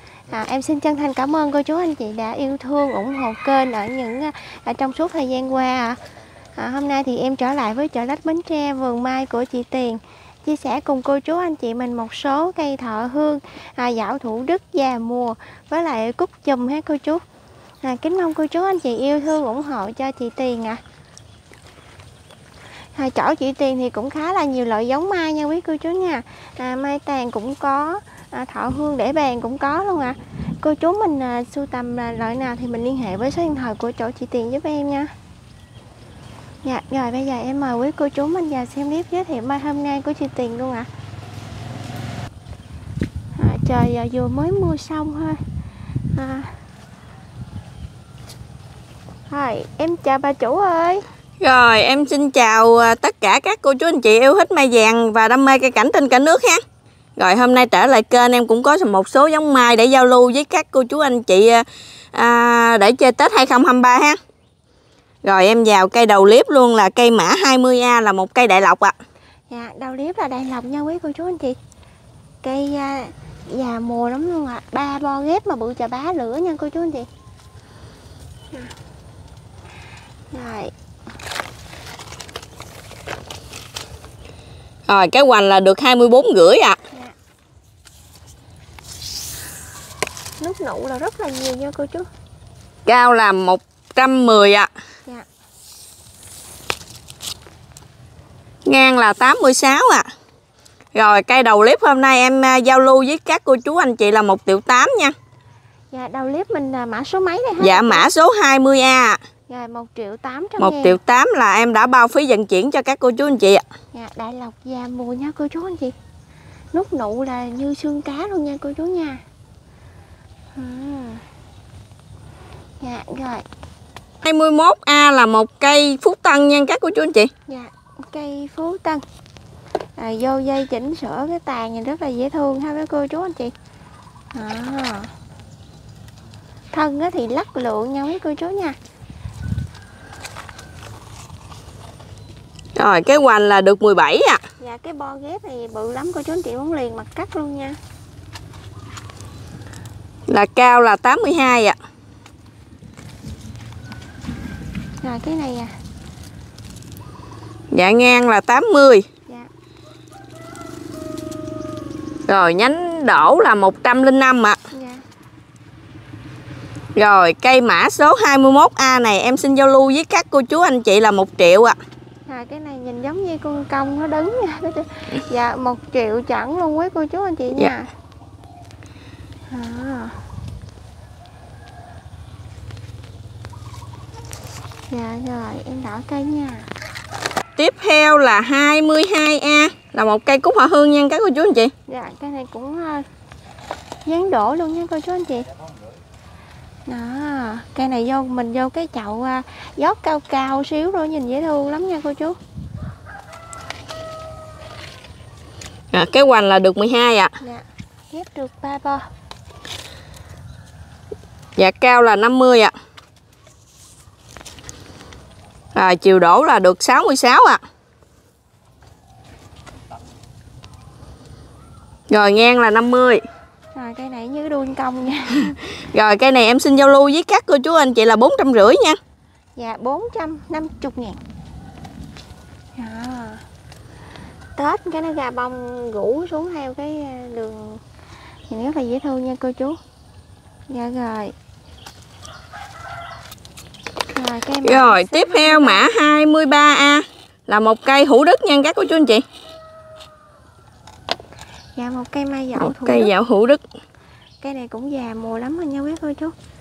à. À, em xin chân thành cảm ơn cô chú anh chị đã yêu thương ủng hộ kênh ở những ở trong suốt thời gian qua ạ. À, hôm nay thì em trở lại với chợ lách Bến Tre vườn mai của chị Tiền chia sẻ cùng cô chú anh chị mình một số cây thọ hương à, dạo thủ đức già mùa với lại cúc chùm ha cô chú à, kính mong cô chú anh chị yêu thương ủng hộ cho chị Tiền ạ à. à, chỗ chị Tiền thì cũng khá là nhiều loại giống mai nha quý cô chú nha à, mai tàn cũng có à, thọ hương để bàn cũng có luôn ạ à. cô chú mình à, sưu tầm à, loại nào thì mình liên hệ với số điện thoại của chỗ chị Tiền giúp em nha Dạ, rồi bây giờ em mời quý cô chú mình vào xem clip giới thiệu mai hôm nay của chị Tiền luôn ạ. À. À, trời giờ vừa mới mua xong thôi. À. Rồi, em chào bà chủ ơi. Rồi, em xin chào à, tất cả các cô chú anh chị yêu thích mai vàng và đam mê cây cảnh trên cả nước ha. Rồi hôm nay trở lại kênh em cũng có một số giống mai để giao lưu với các cô chú anh chị à, à để chơi Tết 2023 ha. Rồi em vào cây đầu liếp luôn là cây mã 20A là một cây đại lộc ạ. À. Dạ, đầu liếp là đại lộc nha quý cô chú anh chị. Cây uh, già mùa lắm luôn ạ. À. Ba bo ghép mà bự chà bá lửa nha cô chú anh chị. Rồi. Rồi cái hoành là được 24 rưỡi ạ. À. Dạ. Nút nụ là rất là nhiều nha cô chú. Cao là 110 ạ. À. Ngang là 86 ạ. À. Rồi cây đầu clip hôm nay em à, giao lưu với các cô chú anh chị là 1 triệu 8 nha. Dạ đầu clip mình là mã số mấy đây hả? Dạ mã số 20A ạ. Rồi 1 triệu 800 1 triệu 8 là em đã bao phí vận chuyển cho các cô chú anh chị ạ. Dạ đại lộc già mùa nha cô chú anh chị. Nút nụ là như xương cá luôn nha cô chú nha. À. Dạ rồi 21A là một cây Phú Tân nha các cô chú anh chị Dạ cây Phú Tân. À, Vô dây chỉnh sửa cái tàn nhìn rất là dễ thương ha với cô chú anh chị. À. Thân thì lắc lượng nha mấy cô chú nha. Rồi cái hoành là được 17 à. Dạ cái bo ghép thì bự lắm cô chú anh chị muốn liền mặt cắt luôn nha. Là cao là 82 ạ. À. Rồi cái này à Dạ ngang là 80 Dạ Rồi nhánh đổ là 105 ạ à. Dạ Rồi cây mã số 21A này em xin giao lưu với các cô chú anh chị là 1 triệu ạ à. À, cái này nhìn giống như con công nó đứng nha Dạ một triệu chẳng luôn quý cô chú anh chị nha dạ. à. Dạ rồi em đỏ cây nha Tiếp theo là 22A Là một cây cúc hoa hương nha các cô chú anh chị. Dạ cây này cũng uh, dán đổ luôn nha cô chú anh chị. Đó cây này vô mình vô cái chậu uh, giót cao cao xíu rồi nhìn dễ thương lắm nha cô chú. À, cái hoành là được 12 ạ. À. dạ ghép được ba bo. Dạ cao là 50 ạ. à à, chiều đổ là được 66 à rồi ngang là 50 rồi cây này như đuôi công nha. Rồi cây này em xin giao lưu với các cô chú anh chị là 450 nha. Dạ 450 ngàn. À. Tết cái nó gà bông rủ xuống theo cái à, đường. Nhìn rất là dễ thương nha cô chú. Dạ rồi rồi, cây rồi tiếp theo mã 23A là một cây hữu đức nha các cô chú anh chị. Dạ một cây mai dậu một cây dậu hữu đức. Cây này cũng già mùa lắm rồi nha quý cô chú.